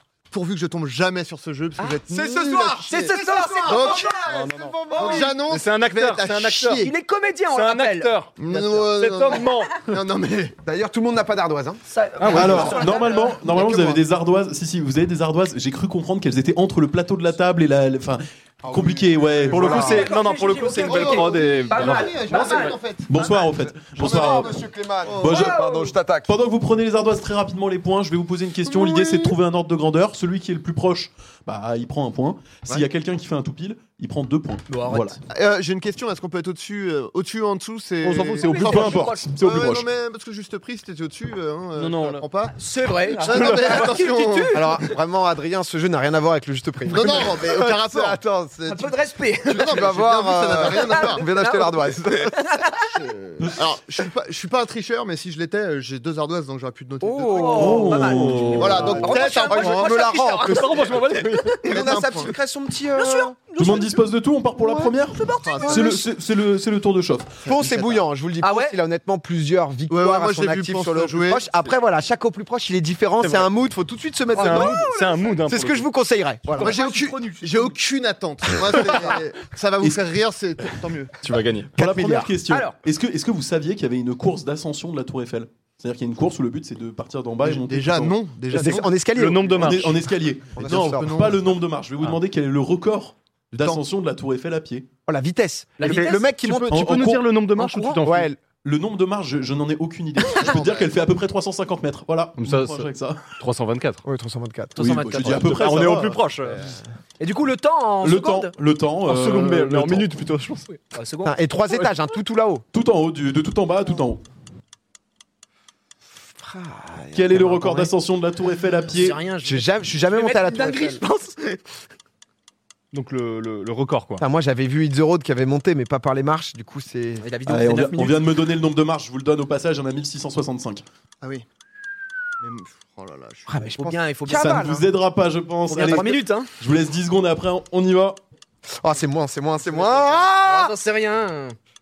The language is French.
Pourvu que je tombe jamais sur ce jeu, parce que je vais être Ah, C'est ce nul à soir chier. C'est ce soir c'est Donc- vendredi, Non, non, non. Donc Mais j'annonce. c'est un acteur, vous êtes c'est à un acteur. chier. C'est Il Il est comédien, on le un rappelle. acteur. Non, non, Cet non, homme ment. non, non, mais. D'ailleurs, tout le monde n'a pas d'ardoise. hein. Ça- Alors, normalement, normalement que vous avez moi. des ardoises. Si, si, vous avez des ardoises. J'ai cru comprendre qu'elles étaient entre le plateau de la table et la. la- Enfin, compliqué, ouais. Pour le Ah voilà. coup, c'est non non, D'accord, pour le je coup, dis, c'est une ok, belle ok. prod et Ah, Pas bravo. mal. Oui, Non, j'en c'est parle, vrai. en fait. Bonsoir, au fait. Bonsoir. monsieur Clément. Bon, Euh, je- Pardon, je t'attaque. Pendant que vous prenez les ardoises très rapidement les points, je vais vous poser une question. L'idée c'est de trouver un ordre de grandeur. Celui qui est le plus proche, bah il prend un point. S'il y a quelqu'un qui fait un tout pile, il prend deux points. voilà. Euh, J'ai une question, est-ce qu'on peut être au-dessus euh, Au-dessus ou en dessous c'est... On s'en fout, c'est au mais plus c'est peu au plus importe. proche. C'est au plus Ouais, proche. Euh, Non, mais parce que juste prix, c'était au-dessus. euh, hein, euh, Non, non, je là. comprends pas. C'est vrai. Ah, Non, non, mais attention. Alors, vraiment, Adrien, ce jeu n'a rien à voir avec le juste prix. Non, non, mais aucun rapport. C'est- Attends, c'est- Un tu, peu de respect. tu- tu mais vas j'ai voir. bien vu, ça n'avait euh, rien à voir. Euh, On vient d'acheter Non. l'ardoise. Alors, je suis, pas, je suis pas un tricheur, mais si je l'étais, euh, j'ai deux ardoises, donc j'aurais pu te noter. Oh, pas mal. Voilà, donc Moi, peut-être je- un moi, je- point. moi, me je la suis un rends. Ah, pardon, moi, je m'en bats les couilles. Et Peut-être on a un sa point. petite création de petit. Tout le monde dispose de tout, on part pour la première Enfin, C'est le, c'est- c'est le, c'est le tour de chauffe. Ponce est bouillant, je vous le dis. Ah Ponce, ouais il a honnêtement plusieurs victoires Ouais, ouais, moi, à j'ai son vu actif Ponce sur le plus jouer. proche. Après, voilà, chaque au plus proche, il est différent. C'est vrai. un mood, faut tout de suite se mettre C'est un dedans. mood, c'est un mood. hein, C'est ce pour le que coup. je vous conseillerais. Voilà. Moi, j'ai aucune, j'ai aucune attente. Moi, c'est- ça va vous Est-ce- faire rire, c'est tant mieux. Tu vas gagner. Pour la 4 première milliards. question, Alors. est-ce que, est que vous saviez qu'il y avait une course d'ascension de la Tour Eiffel C'est-à-dire qu'il y a une course où le but c'est de partir d'en bas et monter. Déjà, tout en haut. non. Déjà, C'est- non. En escalier. Le nombre de En, marches. es- en escalier. On va Non, faire ça, non. pas le nombre de marches. Je vais vous Ah. demander quel est le record temps. d'ascension de la Tour Eiffel à pied. Oh, la vitesse. La Le- vitesse. Le mec qui Tu monte. peux, en- tu peux en nous cours- dire le nombre de en marches ou tu courant t'en fous Ouais, Le nombre de marches, je, je n'en ai aucune idée. Je peux te dire qu'elle fait à peu près 350 mètres. Voilà. Comme ça, On tranche ça- avec ça. 324. Ouais, 324. Oui, bah, je dis à peu près. on ça est va. au plus proche. Et du coup, le temps en Le temps, seconde le temps, En euh, seconde, mais le mais en temps. minutes plutôt, je pense. Ah, seconde. Putain, Et trois étages, hein, tout tout là-haut. Tout en haut, du- de tout en bas, à tout en haut. Quel est le record d'ascension de la Tour Eiffel à pied C'est rien. J'ai jamais- Je suis jamais monté à la tour. dinguerie, je Eiffel. pense. Donc le, le, le record, quoi. Putain, moi j'avais vu It's the Road qui avait monté, mais pas par les marches. Du coup, c'est. Et la vidéo, Allez, c'est on, vient, 9 on minutes. vient de me donner le nombre de marches, je vous le donne au passage, il y en a 1665. Ah oui. Mais, oh là là, je suis- Ah, mais je Il faut pense. bien, il faut bien. Pas Ça mal, ne vous aidera pas, je pense. On est à Allez, 3 minutes, hein. je vous laisse 10 secondes et après, on y va. Ah, c'est moins, c'est moins, c'est moins. Ah, Ah, J'en sais rien.